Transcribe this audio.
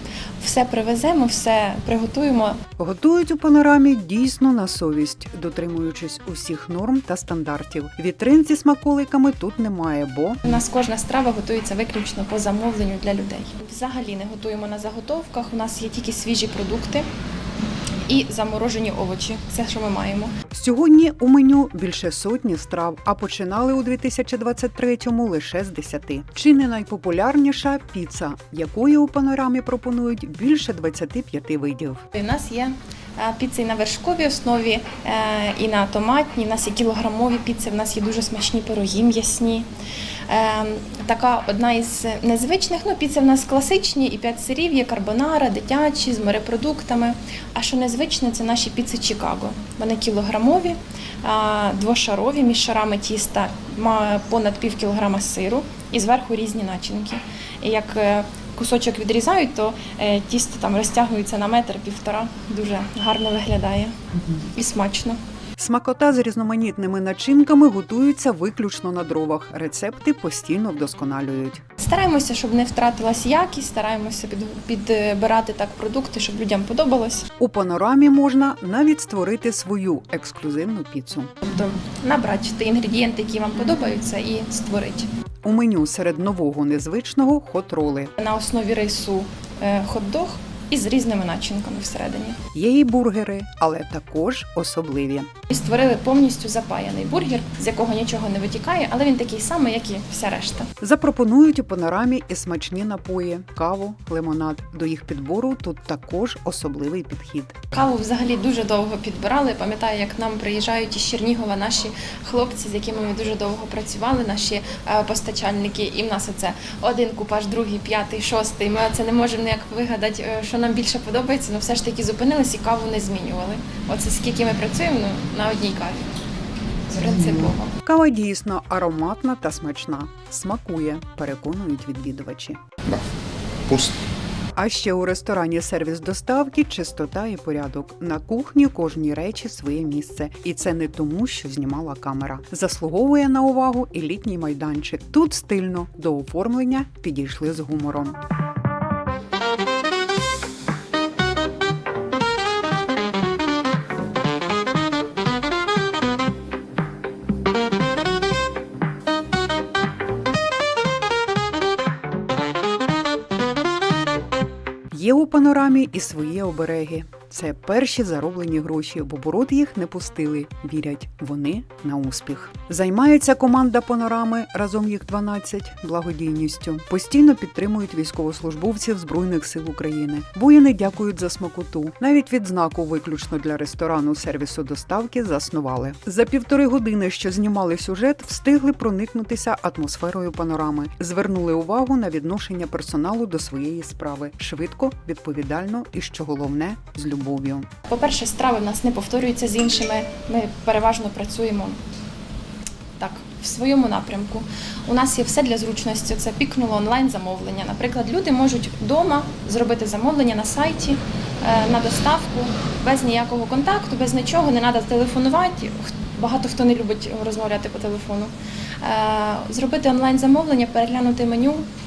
все привеземо, все приготуємо. Готують у панорамі дійсно на совість, дотримуючись усіх норм та стандартів. Вітрин зі смаколиками тут немає, бо У нас кожна страва готується виключно по замовленню для людей. Взагалі не готуємо на заготовках. У нас є тільки свіжі продукти і заморожені овочі. Все, що ми маємо. сьогодні у меню більше сотні страв, а починали у 2023-му лише з 10. Чи не найпопулярніша піца, якої у панорамі пропонують більше 25 видів. У нас є е, піци і на вершковій основі, е, і на томатній. У нас є кілограмові піци, у нас є дуже смачні пироги м'ясні. Е, Така одна із незвичних. Ну, піци в нас класичні, і п'ять сирів, є карбонара, дитячі, з морепродуктами. А що незвичне, це наші піци Чикаго. Вони кілограмові, двошарові, між шарами тіста, понад пів кілограма сиру і зверху різні начинки. І як е, кусочок відрізають, то е, тісто там розтягується на метр півтора. Дуже гарно виглядає і смачно. Смакота з різноманітними начинками готуються виключно на дровах. Рецепти постійно вдосконалюють. Стараємося, щоб не втратилась якість, стараємося під- підбирати так продукти, щоб людям подобалось. У панорамі можна навіть створити свою ексклюзивну піцу. Тобто набрати інгредієнти, які вам подобаються, і створити. У меню серед нового незвичного хот-роли. На основі рису е, хот-дог із різними начинками всередині. Є і бургери, але також особливі. І створили повністю запаяний бургер, з якого нічого не витікає, але він такий самий, як і вся решта. Запропонують у панорамі і смачні напої, каву, лимонад. До їх підбору тут також особливий підхід. Каву взагалі дуже довго підбирали. Пам'ятаю, як нам приїжджають із Чернігова наші хлопці, з якими ми дуже довго працювали, наші е, постачальники. І в нас оце один купаж, другий, п'ятий, шостий. Ми це не можемо ніяк вигадати, е, що нам більше подобається, але все ж таки зупинились і каву не змінювали. Оце скільки ми працюємо ну, на одній каві. Принципово. Кава дійсно ароматна та смачна. Смакує, переконують відвідувачі. Пусто. А ще у ресторані сервіс доставки, чистота і порядок. На кухні кожній речі своє місце. І це не тому, що знімала камера. Заслуговує на увагу і літній майданчик. Тут стильно до оформлення підійшли з гумором. Є у панорамі і свої обереги. Це перші зароблені гроші, в оборот їх не пустили. Вірять вони на успіх. Займається команда панорами разом їх 12 благодійністю. Постійно підтримують військовослужбовців Збройних сил України. Воїни дякують за смакоту. Навіть відзнаку виключно для ресторану сервісу доставки заснували. За півтори години, що знімали сюжет, встигли проникнутися атмосферою панорами. Звернули увагу на відношення персоналу до своєї справи швидко, відповідально і що головне з любов'ю. По-перше, страви в нас не повторюються з іншими. Ми переважно працюємо так в своєму напрямку. У нас є все для зручності. Це пікнуло онлайн замовлення. Наприклад, люди можуть вдома зробити замовлення на сайті е, на доставку без ніякого контакту, без нічого, не треба телефонувати. Багато хто не любить розмовляти по телефону. Е, Зробити онлайн замовлення, переглянути меню.